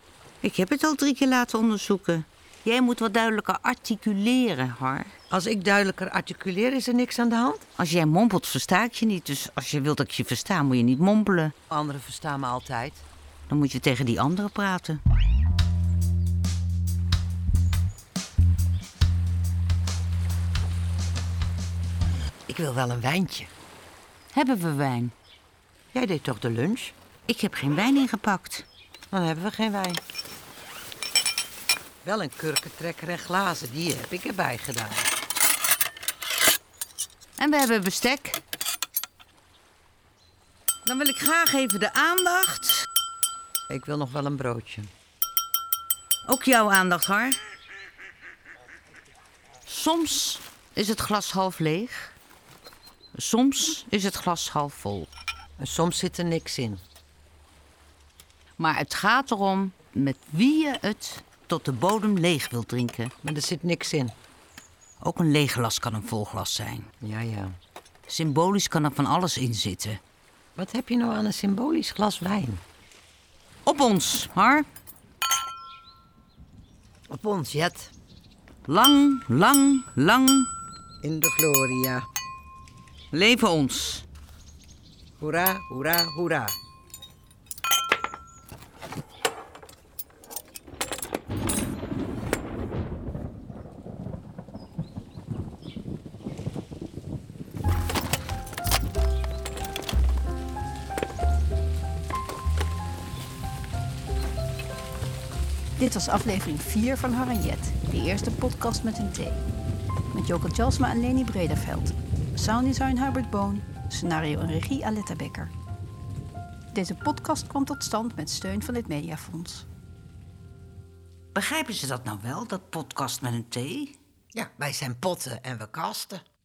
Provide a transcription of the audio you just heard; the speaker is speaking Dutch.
Ik heb het al drie keer laten onderzoeken. Jij moet wat duidelijker articuleren, Har. Als ik duidelijker articuleer, is er niks aan de hand? Als jij mompelt, versta ik je niet. Dus als je wilt dat ik je versta, moet je niet mompelen. Anderen verstaan me altijd. Dan moet je tegen die anderen praten. Ik wil wel een wijntje. Hebben we wijn? Jij deed toch de lunch? Ik heb geen wijn ingepakt. Dan hebben we geen wijn. Wel een kurkentrekker en glazen, die heb ik erbij gedaan. En we hebben bestek. Dan wil ik graag even de aandacht. Ik wil nog wel een broodje. Ook jouw aandacht, Har. Soms is het glas half leeg. Soms is het glas half vol. En soms zit er niks in. Maar het gaat erom met wie je het tot de bodem leeg wilt drinken. Maar er zit niks in. Ook een leeg glas kan een vol glas zijn. Ja, ja. Symbolisch kan er van alles in zitten. Wat heb je nou aan een symbolisch glas wijn? Op ons, Har. Op ons, Jet. Lang, lang, lang In de gloria. leven ons. Hoera, hoera, hoera. Dit was aflevering 4 van Harinjet, de eerste podcast met een T. Met Joke Jasma en Leni Brederveld. Sounddesign Hubert Boon. Scenario en regie Aletta Becker. Deze podcast kwam tot stand met steun van het Mediafonds. Begrijpen ze dat nou wel, dat podcast met een T? Ja, wij zijn potten en we kasten.